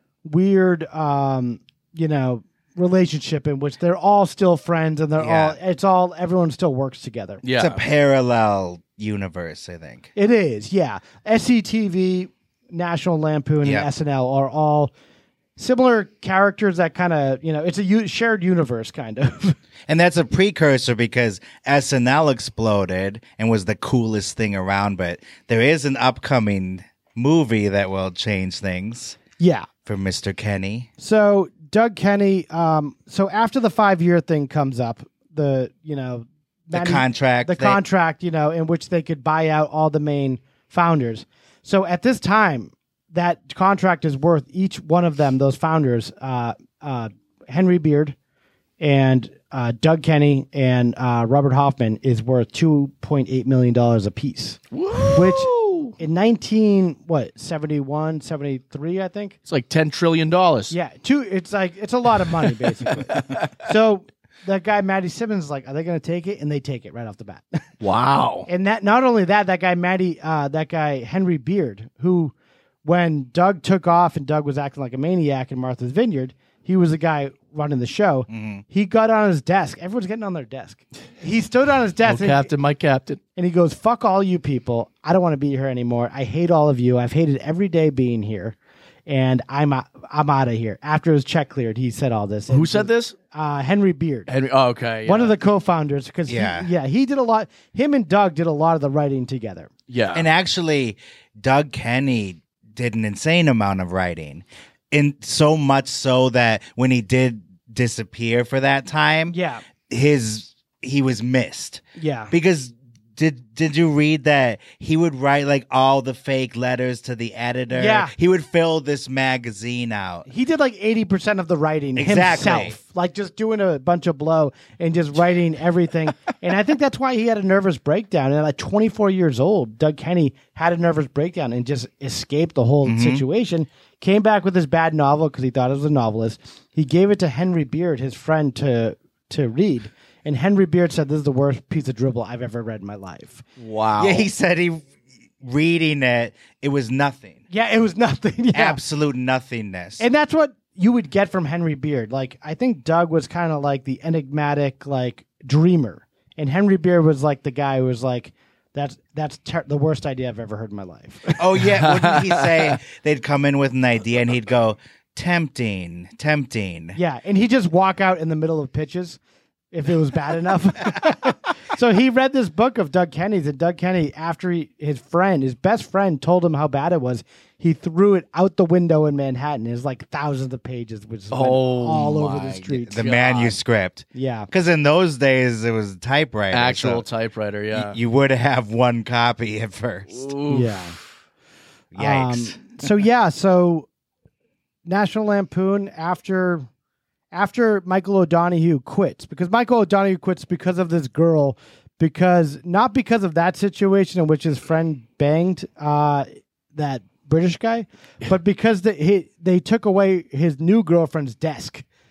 weird, um, you know, relationship in which they're all still friends and they're Yeah. all it's all everyone still works together. Yeah. It's a parallel universe, I think. It is, yeah. SCTV, National Lampoon, Yeah. and SNL are all similar characters that kind of you know it's a u- shared universe kind of. And that's a precursor because SNL exploded and was the coolest thing around, but there is an upcoming movie that will change things yeah. for Mr. Kenny. So Doug Kenny, um, so after the five year thing comes up, the you know The Manny- contract. the that- contract, you know, in which they could buy out all the main founders. So at this time, that contract is worth each one of them, those founders, uh, uh, Henry Beard and uh, Doug Kenny and uh, Robert Hoffman, is worth two point eight million dollars apiece. Which in nineteen what 71, 73, I think. It's like $10 trillion. Yeah, two. It's like it's a lot of money basically. so. That guy Maddie Simmons is like, are they going to take it? And they take it right off the bat. Wow. And that not only that, that guy Maddie, uh, that guy Henry Beard, who when Doug took off and Doug was acting like a maniac in Martha's Vineyard, he was the guy running the show. Mm-hmm. He got on his desk. Everyone's getting on their desk. He stood on his Oh, desk and, Captain, my Captain. and he goes, "Fuck all you people. I don't want to be here anymore. I hate all of you. I've hated every day being here." And I'm out, I'm out of here. After his check cleared, he said all this. Who said this? Uh, Henry Beard Henry. Oh, okay. yeah. one of the co-founders because Yeah. he, yeah he did a lot him and doug did a lot of the writing together Yeah. And actually, Doug Kenny did an insane amount of writing. And so much so that when he did disappear for that time, yeah his he was missed. yeah Because did did you read that he would write like all the fake letters to the editor? Yeah. He would fill this magazine out. he did like 80% of the writing Exactly. himself like just doing a bunch of blow and just writing everything and i think that's why he had a nervous breakdown and at 24 years old doug kenny had a nervous breakdown and just escaped the whole situation came back with his bad novel because he thought it was a novelist he gave it to henry beard his friend to to read and henry beard said this is the worst piece of dribble i've ever read in my life wow. Yeah, he said he reading it, it was nothing. yeah it was nothing yeah. Absolute nothingness. And that's what you would get from Henry Beard. Like I think Doug was kind of like the enigmatic like dreamer, and Henry Beard was like the guy who was like that's that's ter- the worst idea I've ever heard in my life. oh yeah, wouldn't he say they'd come in with an idea and he'd go, Tempting, tempting. yeah, and he just walk out in the middle of pitches if it was bad enough. so he read this book of Doug Kenny's, and Doug Kenny, after he, his friend, his best friend, told him how bad it was, he threw it out the window in Manhattan. There's like thousands of pages, which is Oh all over my the streets. the manuscript. Yeah. Because in those days, it was typewriter. Actual so typewriter, y- yeah. you would have one copy at first. Ooh. Yeah. Yikes. Um, so yeah, so National Lampoon after after Michael O'Donohue quits because Michael O'Donohue quits because of this girl because not because of that situation in which his friend banged uh, that British guy, but because they he, they took away his new girlfriend's desk.